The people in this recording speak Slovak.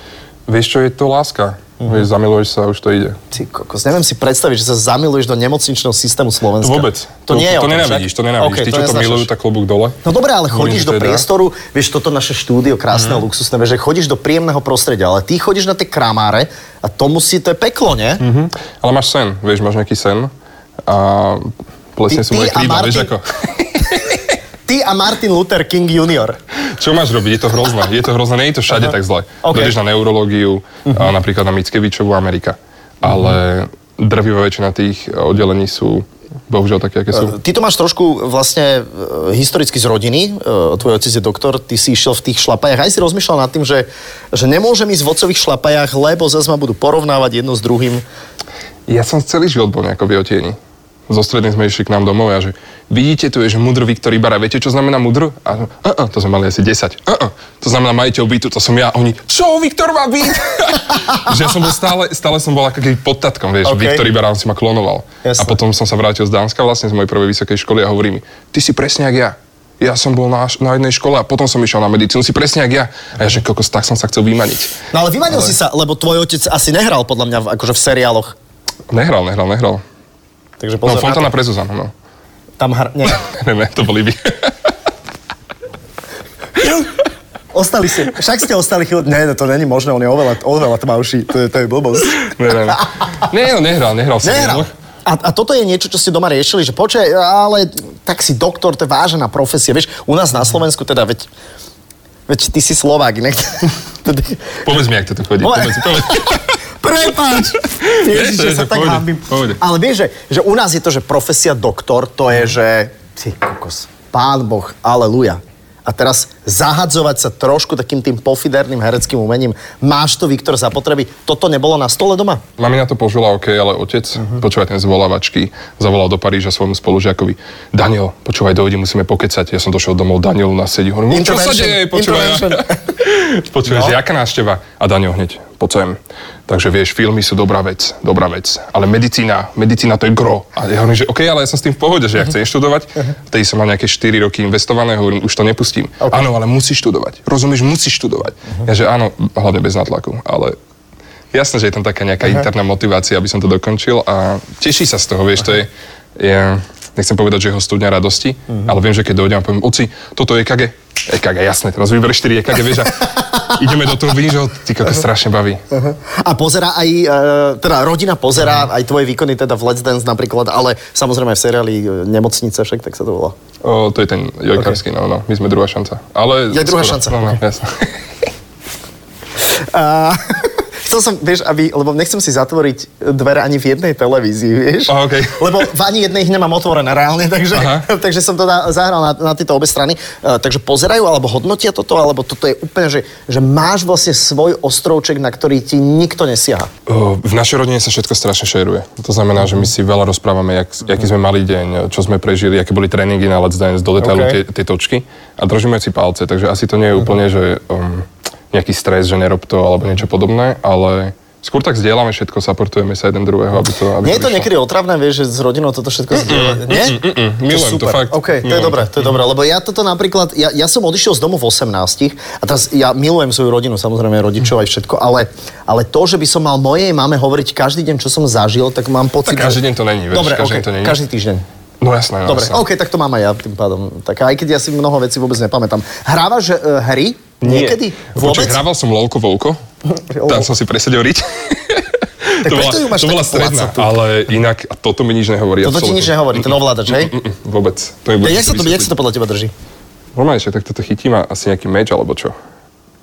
Vieš, čo je to láska? Vieš, zamiluješ sa, už to ide. Ty kokos, neviem si predstaviť, že sa zamiluješ do nemocničného systému Slovenska. To vôbec. To, nie to, je o tom, nenávidíš, však? to nenávidíš. Okej, Ty, čo to, neznášaš. milujú, tak klobúk dole. No dobre, ale Hovorím, že chodíš do teda. Mhm. priestoru, vieš, toto naše štúdio, krásne, mm. luxusné, vieš, že chodíš do príjemného prostredia, ale ty chodíš na tie kramáre a to musí, to je peklo, nie? Mm. Mhm. Ale máš sen, vieš, máš nejaký sen a plesne Ty- sú moje ty a krídla, vieš Martin- ako. Ty a Martin Luther King Jr. Čo máš robiť? Je to hrozné. Je to hrozné, nie je to všade tak zle. OK. Dojdeš na neurológiu, uh-huh. napríklad na Mickevičovú Amerika. Ale drvivá väčšina tých oddelení sú bohužiaľ také, aké sú. Ty to máš trošku vlastne e, historicky z rodiny, e, tvoj otec je doktor, ty si išiel v tých šlapajach, aj si rozmýšľal nad tým, že, že nemôžem ísť v otcových šlapajach, lebo zase ma budú porovnávať jedno s druhým. Ja som celý život bol nejako v jeho tieni. zo strednej sme išli k nám domov a že vidíte, tu je, že mudr Viktor Ibara, viete, čo znamená mudr? A, a, a to sme mali asi 10. A, a, to znamená majiteľ bytu, to som ja. A oni, čo, Viktor má byt? že ja som bol stále, stále som bol ako keby pod tatkom, vieš, OK. okay. Viktor Ibara, on si ma klonoval. A Jasné. potom som sa vrátil z Dánska vlastne z mojej prvej vysokej školy a hovorí mi, ty si presne jak ja. Ja som bol na, na jednej škole a potom som išiel na medicínu, si presne jak ja. A ja že kokos, tak som sa chcel vymaniť. No ale vymanil si sa, lebo tvoj otec asi nehral podľa mňa v- akože v seriáloch. Nehral, nehral, nehral. Takže No, pozor, na Fontana to. pre Zuzanu, no. tam hr... Nie. Ne, ne, to boli by. Ostali ste, však ste ostali chvíľu... Nie, no to není možné, on je oveľa, oveľa tmavší, to je, to je blbosť. Ne, ne, ne. Nie, on nehral, nehral som. Nehral. A, a toto je niečo, čo ste doma riešili, že počkaj, ale tak si doktor, to je vážená profesia. Vieš, u nás na Slovensku teda, veď, veď ty si Slovák, inak... Tedy- Povedz mi, jak to tu chodí. Povedz, Povedz. povedz. Prepač! Ježiš, to že je sa v tak pohode, hambím. v pohode. Ale vieš, že, že u nás je to, že profesia doktor, to je, že... Ty kokos, pán Boh, aleluja. A teraz zahadzovať sa trošku takým tým pofiderným hereckým umením. Máš to, Viktor, za potreby. Toto nebolo na stole doma? Mami na to požila, OK, ale otec, Mhm. uh-huh. počúvaj ten zvolávačky, zavolal do Paríža svojmu spolužiakovi. Daniel, počúvaj, dojde, musíme pokecať. Ja som došiel domov, Daniel u nás sedí. Hovorím, "No, čo sa Intervention, deje? Počúvaj, intervention. počúvaj No. no. že jaká návšteva? A Daniel hneď, poď sem. Takže vieš, filmy sú dobrá vec, dobrá vec. Ale medicína, medicína to je gro. A ja hovorím, že OK, ale ja som s tým v pohode, že ja Mhm. chcem študovať. Vtedy som mal nejaké 4 roky investované, hovorím, už to nepustím. OK. Mhm. Áno, ale musíš študovať. Rozumieš, musíš študovať. Ja že áno, hlavne bez natlaku, ale Jasné, že je tam taká nejaká interná motivácia, aby som to dokončil a teší sa z toho, vieš, to je, ja nechcem povedať, že je ho studňa radosti, Mhm. ale viem, že keď dojdem a poviem, oci, toto je EKG, EKG, jasné, teraz vyber 4 EKG, vieš, a ideme do toho, vidíš, že ho ty kokos strašne baví. A pozera aj, e, teda rodina pozera aj tvoje výkony teda v Let's Dance napríklad, ale samozrejme aj v seriáli e, Nemocnice však, tak sa to volá. O, to je ten jojkarský, no, no, my sme druhá šanca. Ale Je druhá šanca, No, no, ok. jasné. A chcel som, vieš, aby, lebo nechcem si zatvoriť dvere ani v jednej televízii, vieš? Aha, okej. Lebo v ani jednej ich nemám otvorené reálne, takže, Aha. takže som to na, zahral na, na tieto obe strany. E, takže pozerajú alebo hodnotia toto, alebo toto je úplne, že, že máš vlastne svoj ostrovček, na ktorý ti nikto nesiaha. O, V našej rodine sa všetko strašne šeruje. To znamená, že my si veľa rozprávame, jak, aký sme mali deň, čo sme prežili, aké boli tréningy na Let's Dance, do detailu OK. tie, tie točky a držíme si palce, takže asi to nie je úplne, že um, nejaký stres, že nerob to alebo niečo podobné, ale skôr tak zdieľame všetko, supportujeme sa jeden druhého, aby to... Aby Nie je to vyšlo. niekedy otravné, vieš, že s rodinou toto všetko zdieľa? Nie? je milujem to super. fakt. OK, to je Milujem. dobré, to je dobré, lebo ja toto napríklad, ja, ja som odišiel z domu v 18 a teraz ja milujem svoju rodinu, samozrejme rodičov aj všetko, ale, ale to, že by som mal mojej mame hovoriť každý deň, čo som zažil, tak mám pocit, Tak každý deň to není, vieš, Dobre, každý OK, deň to není. každý týždeň. No jasné, no Dobre, jasné. OK, tak to mám aj ja tým pádom. Tak aj keď ja si mnoho vecí vôbec nepamätám. Hrávaš e, hry? Niekedy? Vôbec? Počkaj, hrával som Lolko Volko, tam som si presedel riť. Tak preto ju to máš takú bola stredná, placatú. ale inak, a toto mi nič nehovorí. Toto ti absolútne. nič nehovorí, ten ovládač, hej? Mm, mm, Vôbec. To mi Ja, bude jak, sa to, jak vysvetliť. sa to podľa teba drží? Normálne, že tak toto chytím a asi nejaký meč alebo čo.